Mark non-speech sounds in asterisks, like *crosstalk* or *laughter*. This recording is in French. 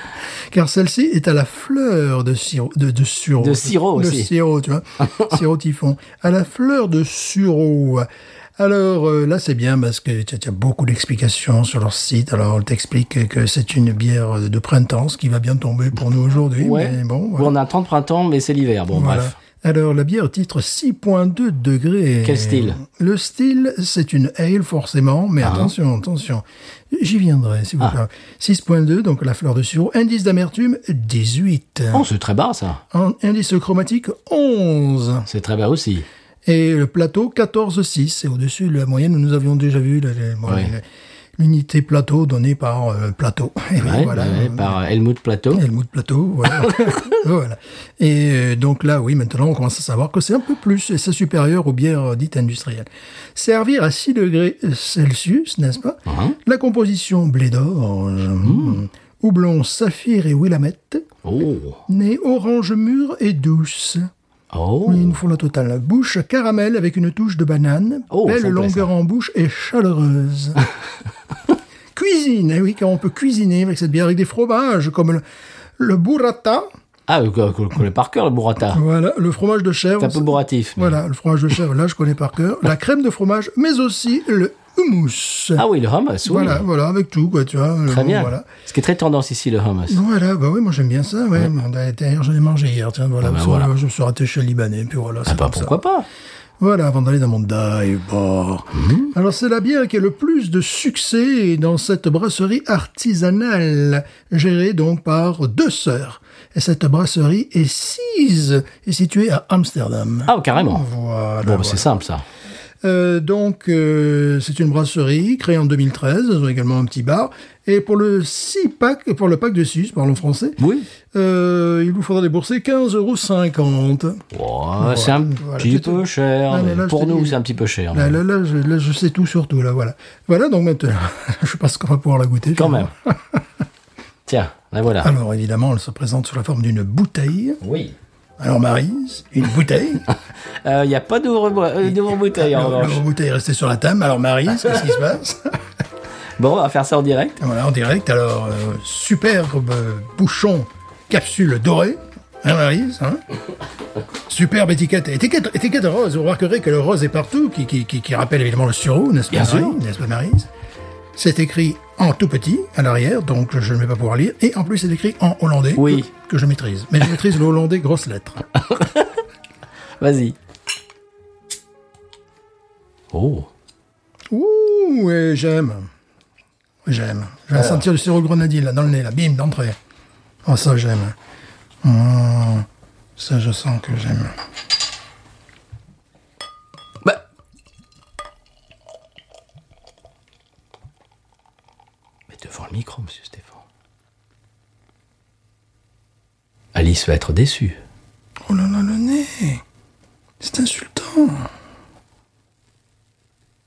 Car celle-ci est à la fleur de sirop. De, de sureau. De sirop aussi. De sirop, *laughs* tu vois. sirop typhon. À la fleur de sureau. Alors euh, là, c'est bien parce que tu as, tu as beaucoup d'explications sur leur site. Alors, on t'explique que c'est une bière de printemps, ce qui va bien tomber pour nous aujourd'hui. Ouais. Mais bon, voilà. On a 30 printemps, mais c'est l'hiver. Bon, Voilà. bref. Alors, la bière titre 6.2 degrés. Quel style Ah. Le style, c'est une ale, forcément, mais attention, attention. J'y viendrai, s'il vous plaît. 6.2, donc la fleur de sureau. Indice d'amertume, 18. Oh, c'est très bas ça. En- Indice chromatique, 11. C'est très bas aussi. Et le plateau, 14,6. C'est au-dessus de la moyenne. Nous avions déjà vu la- la- bon, Ouais. la- l'unité plateau donnée par euh, plateau. *laughs* Et Ouais, ouais, par Helmut Plateau. Helmut Plateau, voilà. Voilà. Et euh, donc là, oui, maintenant, on commence à savoir que c'est un peu plus, et c'est supérieur aux bières euh, dites industrielles. Servir à 6 degrés Celsius, n'est-ce pas La composition blé d'orge, houblon saphir et willamette, Oh nez orange mûr et douce. Oh Oui, ils nous font la totale. Bouche caramel avec une touche de banane, Oh, ça belle me plaît, longueur en bouche et chaleureuse. Cuisine, eh oui, car on peut cuisiner avec cette bière avec des fromages comme le, le burrata, Ah, je connais par cœur le burrata. voilà, le fromage de chèvre. C'est un peu bourratif. mais- Voilà, le fromage de chèvre, là, je connais par cœur. La crème de fromage, mais aussi le hummus. Ah oui, le hummus, oui. voilà, voilà, avec tout, quoi, tu vois. Très bon, bien. Voilà. Ce qui est très tendance ici, le hummus. Voilà, bah oui, moi j'aime bien ça, ouais. Bon, D'ailleurs, j'en ai mangé hier, tiens, voilà. bah parce que voilà. Je me suis raté chez le Libanais, puis voilà, c'est Bah, comme ça. Ben pourquoi pas Voilà, avant d'aller dans mon dive bar. Mhm. Alors, c'est la bière qui a le plus de succès dans cette brasserie artisanale, gérée donc par deux sœurs. Et cette brasserie est sise et située à Amsterdam. Ah, carrément. Bon, Voilà. bah, c'est voilà. simple, ça. Euh, donc, euh, c'est une brasserie créée en 2013. Ils ont également un petit bar. Et pour le 6 pack, pour le pack de 6, parlons français, Oui. euh, il vous faudra débourser 15,50 euros. Ouais, Oh, c'est un voilà, petit tout- peu cher. Ah, mais là, mais je pour te nous, dis- Ben, c'est un petit peu cher. Là, mais- là, là, je, là, je sais tout sur tout, là, voilà. Voilà, donc maintenant, *laughs* je pense qu'on va pouvoir la goûter. Quand même. finalement. *laughs* Tiens, la voilà. Alors, évidemment, elle se présente sous la forme d'une bouteille. Oui. Alors, Marise, une bouteille. Euh, Il n'y a pas euh, d'ouvre-bouteille, en Alors, la revanche. bouteille est restée sur la table. Alors, Marise, qu'est-ce qui se passe Bon, on va faire ça en direct. Voilà, en direct. Alors, euh, superbe euh, bouchon capsule dorée. Hein, Maryse hein Superbe étiquette. étiquette. Étiquette rose. Vous remarquerez que le rose est partout, qui, qui, qui, qui rappelle évidemment le sureau, n'est-ce pas, Bien sûr. Maryse N'est-ce pas, Maryse C'est écrit en tout petit, à l'arrière, donc je ne vais pas pouvoir lire. Et en plus, c'est écrit en hollandais, Oui. que, que je maîtrise. Mais je maîtrise le hollandais grosses lettres. Vas-y. Oh. Ouh, et j'aime. J'aime. Je vais sentir le sirop de grenadine, là, dans le nez, là. Bim, d'entrée. Oh, ça, j'aime. Mmh. Ça, je sens que j'aime. Bah. êtes devant le micro, monsieur Stéphane. Alice va être déçue. Oh là là, le nez C'est insultant